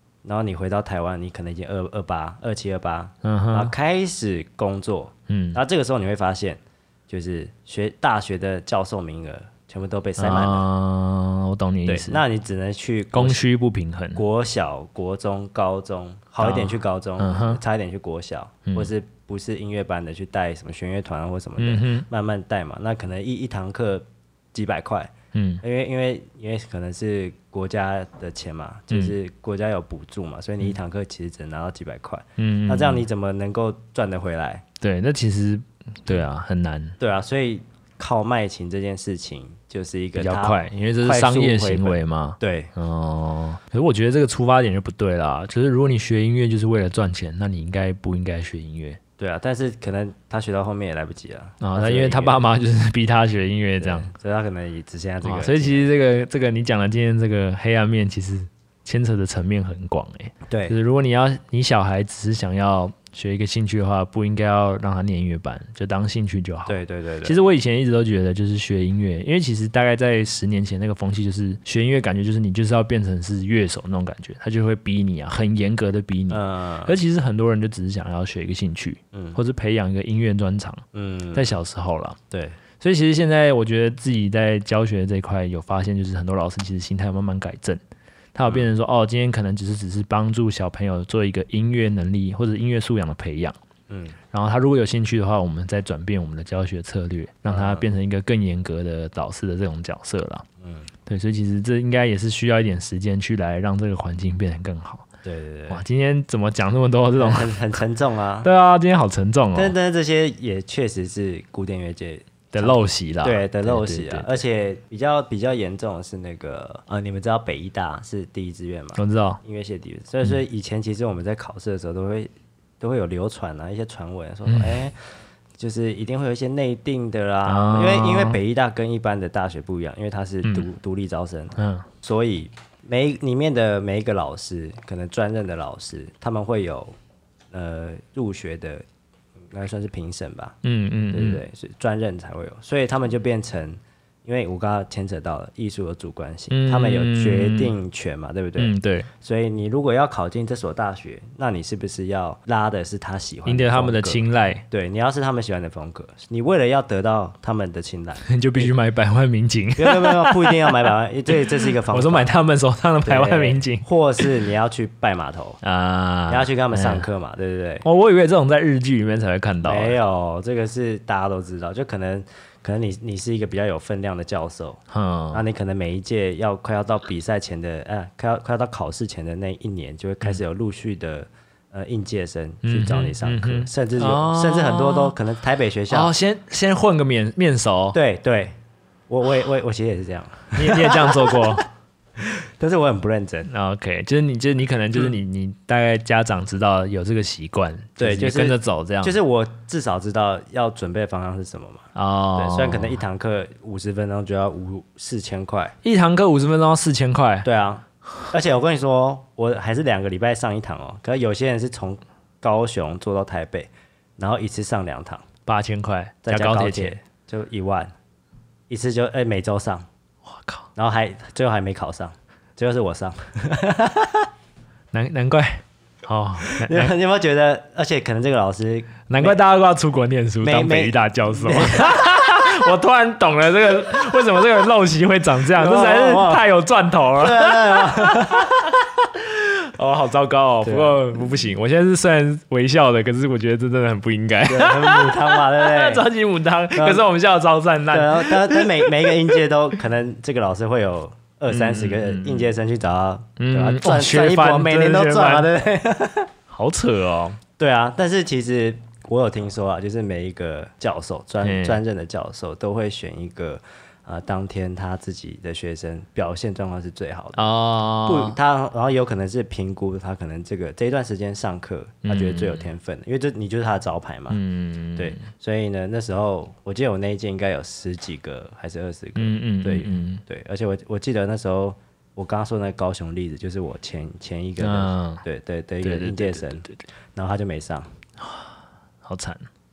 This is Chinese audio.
然后你回到台湾，你可能已经二二八、二七、二八，嗯然后哼，开始工作，嗯，然后这个时候你会发现，就是学大学的教授名额全部都被塞满了，啊我懂你对意，思，那你只能去供需不平衡，国小、国中、高中，好一点去高中，嗯哼嗯差一点去国小，或是不是音乐班的去带什么弦乐团啊或什么的，嗯哼，慢慢带嘛。那可能一一堂课几百块，嗯因为因为因为可能是国家的钱嗯嘛，就是国家有补助嘛，所以你一堂课其实只能拿到几百块。嗯，那这样你怎么能够赚得回来？对，那其实对啊，很难，对啊，所以靠卖琴这件事情就是一个比较它快，因为这是商业行为嘛，对哦，可是我觉得这个出发点就不对啦，就是如果你学音乐就是为了赚钱，那你应该不应该学音乐？对啊，但是可能他学到后面也来不及了啊，他因为他爸妈就是逼他学音乐这样，所以他可能也只剩下这啊个。所以其实这个这个你讲的今天这个黑暗面，其实牵扯的层面很广诶、对就是如果你要你小孩只是想要学一个兴趣的话，不应该要让他念音乐班，就当兴趣就好。。对对对对，其实我以前一直都觉得，就是学音乐，因为其实大概在十年前那个风气，就是学音乐，感觉就是你就是要变成是乐手那种感觉，他就会逼你啊，很严格的逼你。嗯而其实很多人就只是想要学一个兴趣，嗯或是培养一个音乐专长，嗯，在小时候啦。对所以其实现在我觉得自己在教学这一块有发现，就是很多老师其实心态慢慢改正，他有变成说，哦，今天可能只是只是帮助小朋友做一个音乐能力或者音乐素养的培养，嗯然后他如果有兴趣的话，我们再转变我们的教学策略，让他变成一个更严格的导师的这种角色啦。嗯对，所以其实这应该也是需要一点时间去来让这个环境变得更好。对对对，哇，今天怎么讲这么多这种？ 很很沉重啊。 对啊，今天好沉重但哦但这些也确实是古典乐界的陋习啦，对的陋习对啊对，对而且比较比较严重的是那个呃，你们知道北医大是第一志愿嘛？我知道，音乐系第一志愿，所以嗯所以以前其实我们在考试的时候都会都会有流传啊一些传闻嗯说哎。就是一定会有一些内定的啦，哦因为因为北医大跟一般的大学不一样，因为它是独独、立招生，嗯所以每里面的每一个老师，可能专任的老师，他们会有呃入学的，应该算是评审吧，嗯嗯对不嗯，对？是专任才会有，所以他们就变成，因为我刚刚牵扯到了艺术有主观性，嗯他们有决定权嘛，对不对？嗯对。所以你如果要考进这所大学，那你是不是要拉的是他喜欢赢得他们的风格？青睐， 对你要是他们喜欢的风格，你为了要得到他们的青睐，你就必须买百万民警。没有没有没有，不一定要买百万，这这是一个方法。 我说买他们手上的百万民警对或是你要去拜码头，啊你要去跟他们上课嘛，对不对？哦，我以为这种在日剧里面才会看到欸。没有，这个是大家都知道，就可能可能你你是一个比较有分量的教授，那、嗯，你可能每一届要快要到比赛前的，呃，快要快要到考试前的那一年，就会开始有陆续的。呃，应届生去找你上课，嗯嗯哼嗯哼甚至有、哦甚至很多都可能台北学校，哦，先先混个面面熟，对对，我我也我也我其实也是这样， 你也你也这样做过 哦但是我很不认嗯真， ？OK，就是你就是你可能就是你你大概家长知道有这个习惯，对就就是跟着走这样，就是我至少知道要准备的方向是什么嘛。哦对，，虽然可能一堂课五十分钟就要五四千块， 一堂课五十分钟四千块，对啊，而且我跟你说，我还是两个礼拜上一堂哦。可是有些人是从高雄坐到台北，然后一次上两堂，八千块再加高高钱，铁就一万，一次就哎、每周上，我靠，然后还最后还没考上，最后是我上。 难难怪哦，难你有你有没有觉得？而且可能这个老师难怪大家都要出国念书，没当没北医大教授。 我突然懂了这个为什么这个陋习会长这样，哦这实在是太有赚头啊了。 哦，好糟糕哦！对不啊过不不行，我现在是虽然微笑的，可是我觉得这真的很不应该。 对很母汤嘛，对不对？超级母汤，可是我们笑得超灿对烂。啊，但但每每一个应届都可能这个老师会有二三十个应届生去找他，嗯对吧嗯？赚哦学赚一波，翻每年真的都学赚啊，翻对不对？好扯哦！对啊，但是其实我有听说啊，就是每一个教授专嗯专任的教授都会选一个呃当天他自己的学生表现状况是最好的。不，哦，他然后也有可能是评估他可能这个这一段时间上课，他觉得最有天分的，因为这你就是他的招牌嘛。嗯，对，所以呢，那时候我记得我那一届应该有十几个还是二十个，嗯嗯，对嗯，对，而且我我记得那时候我刚刚说那个高雄例子，就是我前前一个的，嗯对对对一对个对应届生，然后他就没上，好惨，